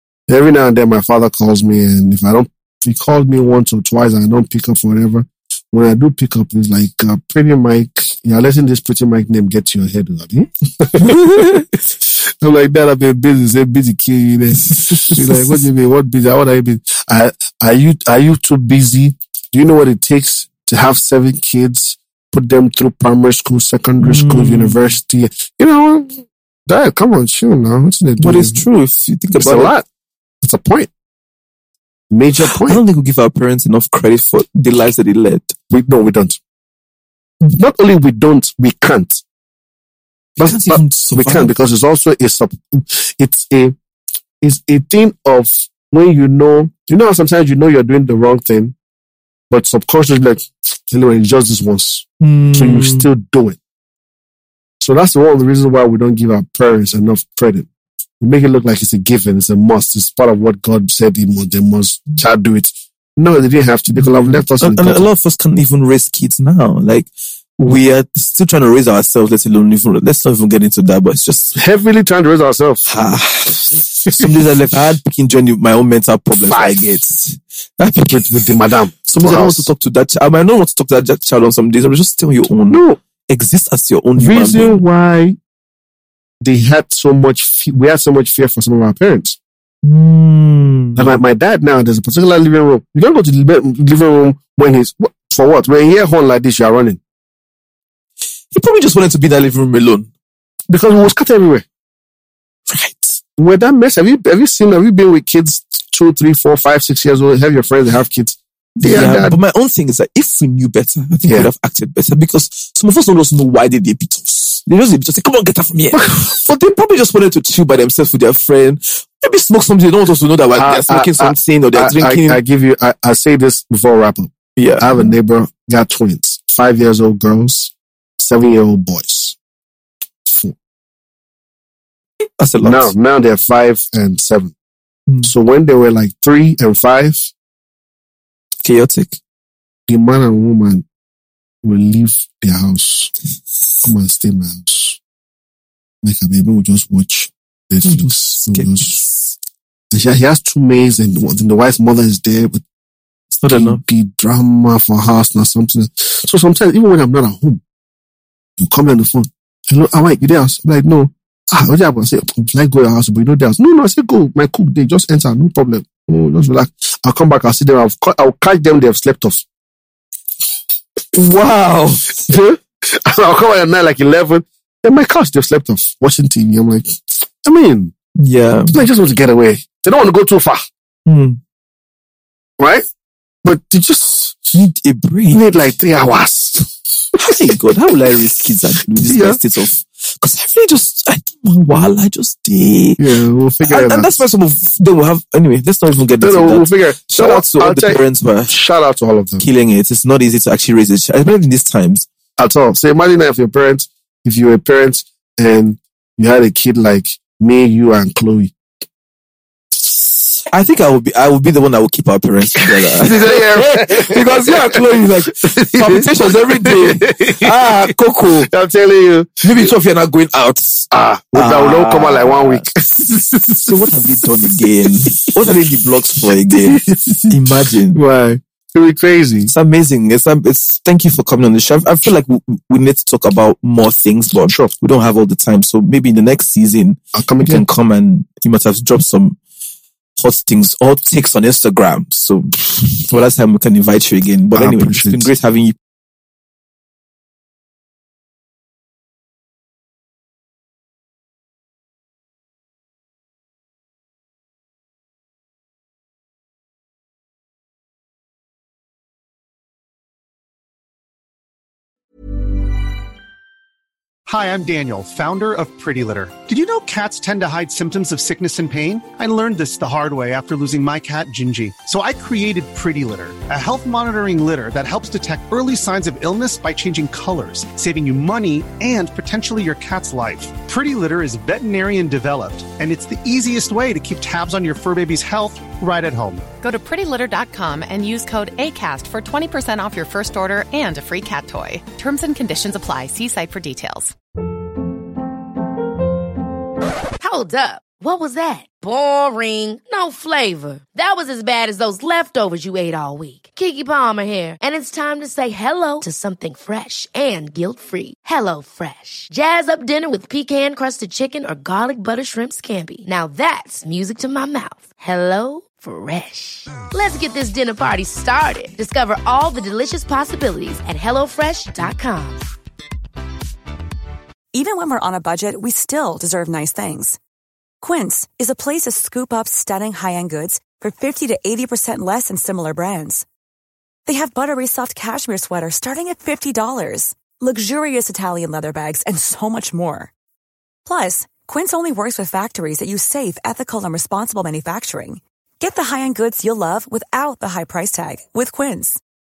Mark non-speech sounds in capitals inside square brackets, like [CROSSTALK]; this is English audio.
every now and then my father calls me and if I don't, if he calls me once or twice and I don't pick up whatever, when I do pick up, it's like, [LAUGHS] uh, Pretty Mike, you're letting this Pretty Mike name get to your head, Robbie. I'm like, Dad, I've been busy. Say busy kill you then. He's like, What do you mean? What busy? What are you busy? Are, are you are you too busy? Do you know what it takes to have seven kids, put them through primary school, secondary school, Mm. university? You know, um, Dad, come on, chill now. What's in it? But it's true if you think It's a about it. lot. It's a point. Major I point. don't think we give our parents enough credit for the lives that they led. We no, we don't. Not only we don't, we can't. But, can't but even we survive. can't because it's also a sub. It's a it's a thing of when you know you know how sometimes you know you're doing the wrong thing, but subconsciously like anyway, it's just this once, so you still do it. So that's one of the reasons why we don't give our parents enough credit. We make it look like it's a given, it's a must, it's part of what God said he must, they must child do it. No, they didn't have to. They could have left us. in and, the and a gutter. lot of us can't even raise kids now. Like we are still trying to raise ourselves. Let alone even let's not even get into that. But it's just [SIGHS] heavily trying to raise ourselves. ah, some days I left. I had picking journey with my own mental problems. I get. with, with the madam. Sometimes I don't want to talk to that. Ch- I might not want to talk to that child on some days. I'm just stay on your own. No, Exist as your own. human reason why they had so much, fe- we had so much fear for some of our parents. being. Like my, my dad now, there's a particular living room. You don't go to the li- living room when he's, wh- for what? When you hear horn like this, you are running. He probably just wanted to be in that living room alone. Because we was cut everywhere. Right. We're that mess. Have you, have you seen, have you been with kids two, three, four, five, six years old, have your friends that have kids? They are Yeah, that- but my own thing is that if we knew better, I think we Yeah. would have acted better because some of us don't just know why they, they beat us. They just, they beat us. Say, come on, get her [LAUGHS] from here. but they probably just wanted to chill by themselves with their friend. Maybe smoke something. They don't want us to know that I- they're smoking I- I- something or they're Uh, I, drinking. I, I give you, I, I say this before I wrap up. yeah. I have a neighbor, got twins, five years old girls, seven year old boys. Four. that's a lot. Now, now they're five and seven. Hmm. So when they were like three and five, Chaotic. the man and woman will leave their house, come and stay in my house. Like a baby will just watch Mm-hmm. Netflix. We'll just- It's And she- He has two maids and the- and the wife's mother is there, but not enough. be drama for house or something. So sometimes, even when I'm not at home, you call me on the phone. Hello, am I you there? I'm like, no. Ah, what I say, like go to your house, but you know there's no, no. I say go. My cook, they just enter, no problem. Oh, just relax. I'll come back. I'll see them. I'll, ca- I'll catch them. They have slept off. Wow. [LAUGHS] I'll come out at night like eleven. Then my couch, they've slept off, watching TV. I'm like, I mean, yeah. people just want to get away. They don't want to go too far, Hmm. right? But they just Need a break. need like three [LAUGHS] hours. [LAUGHS] My God, how will I raise kids and with this Yeah. yeah. state of? Because I really just, I don't want while I just stay. Yeah, we'll figure And, it out. and that's why some of them will have. Anyway, let's not even get No, into no, we'll that. figure. Shout out to I'll all the tell you- Mm. parents who are Shout out to all of them. killing it. It's not easy to actually raise a child, especially in these times. At all. So imagine if your parents, if you were a parent and you had a kid like me, you, and [LAUGHS] Chloe. [LAUGHS] I think I will be. I will be the one that will keep our [LAUGHS] parents together. [LAUGHS] because yeah, Chloe is like palpitations every day. Ah, Coco. [LAUGHS] I'm telling you, Maybe two of you are not going out. Ah. ah, that will all come out like one week. So what have they done again? What are they in the blocks for again? Imagine. Why? It would be crazy. It's amazing. It's, um, it's thank you for coming on the show. I feel like we, we need to talk about more things, but Sure. we don't have all the time. So maybe in the next season, I'll come you again. can come and you must have dropped some hot things or takes on Instagram. So [LAUGHS] for that time we can invite you again. But I anyway, it's appreciate been it. great having you. Hi, I'm Daniel, founder of Pretty Litter. Did you know cats tend to hide symptoms of sickness and pain? I learned this the hard way after losing my cat, Gingy. So I created Pretty Litter, a health monitoring litter that helps detect early signs of illness by changing colors, saving you money and potentially your cat's life. Pretty Litter is veterinarian developed, and it's the easiest way to keep tabs on your fur baby's health right at home. Go to prettylitter.com and use code ACAST for 20% off your first order and a free cat toy. Terms and conditions apply. See site for details. Hold up. What was that? Boring. No flavor. That was as bad as those leftovers you ate all week. Kiki Palmer here, and it's time to say hello to something fresh and guilt-free. Hello Fresh. Jazz up dinner with pecan-crusted chicken or garlic butter shrimp scampi. Now that's music to my mouth. Hello Fresh. Let's get this dinner party started. Discover all the delicious possibilities at hellofresh.com. Even when we're on a budget, we still deserve nice things. Quince is a place to scoop up stunning high-end goods for 50 to 80% less than similar brands. They have buttery soft cashmere sweaters starting at $50, luxurious Italian leather bags, and so much more. Plus, Quince only works with factories that use safe, ethical, and responsible manufacturing. Get the high-end goods you'll love without the high price tag with Quince.